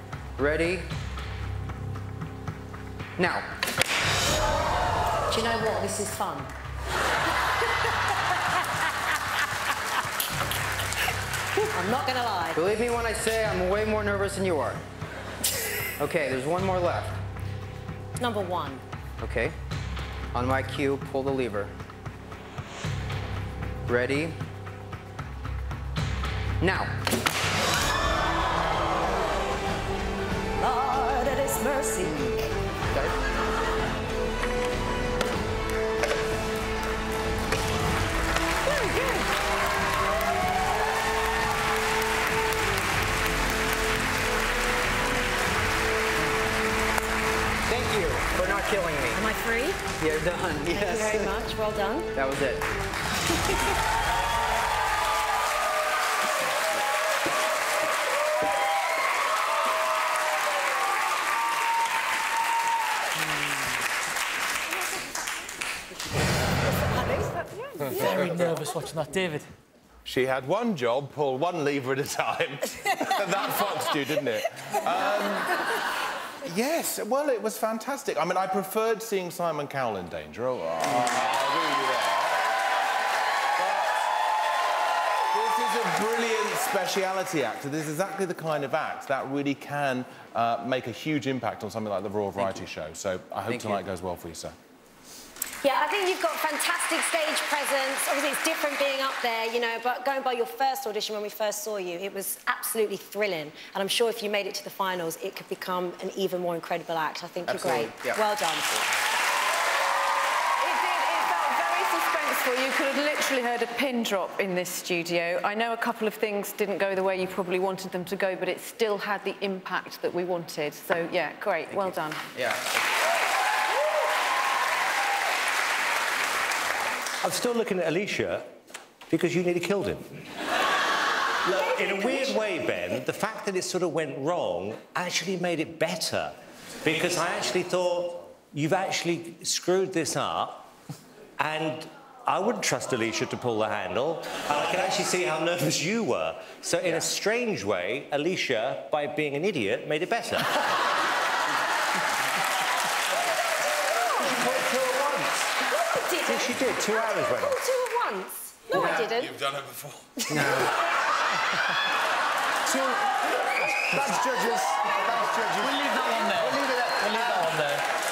Ready? Now. Do you know what? This is fun. I'm not gonna lie. Believe me when I say I'm way more nervous than you are. Okay, there's one more left. Number one. Okay. On my cue, pull the lever. Ready? Now. Free? You're done. Thank you very much. Well done. That was it. Very nervous watching that, David. She had one job, pull one lever at a time. that foxed you, didn't it? Um, yes, well, it was fantastic. I mean, I preferred seeing Simon Cowell in danger. Oh, I agree with you there. But this is a brilliant speciality actor. This is exactly the kind of act that really can uh, make a huge impact on something like the Royal Variety Show. So I hope Thank you. tonight goes well for you, sir. Yeah, I think you've got fantastic stage presence. Obviously, it's different being up there, you know, but going by your first audition when we first saw you, it was absolutely thrilling. And I'm sure if you made it to the finals, it could become an even more incredible act. I think Absolutely, you're great. yeah. Well done. It did. It felt very suspenseful. You could have literally heard a pin drop in this studio. I know a couple of things didn't go the way you probably wanted them to go, but it still had the impact that we wanted. So, yeah, great. well done. Yeah. I'm still looking at Alesha because you nearly killed him. Look, in a weird way, Ben, the fact that it sort of went wrong actually made it better because I actually thought you've actually screwed this up and I wouldn't trust Alesha to pull the handle. And I can actually see how nervous you were. So, in a strange way, Alesha, by being an idiot, made it better. No, I didn't. Yes, she did. Two I hours didn't went pull two at once. No, I didn't. You've done it before. No. Two. Thanks, judges. Thanks, judges. We'll leave that one there. We'll leave it there. We'll leave that one there.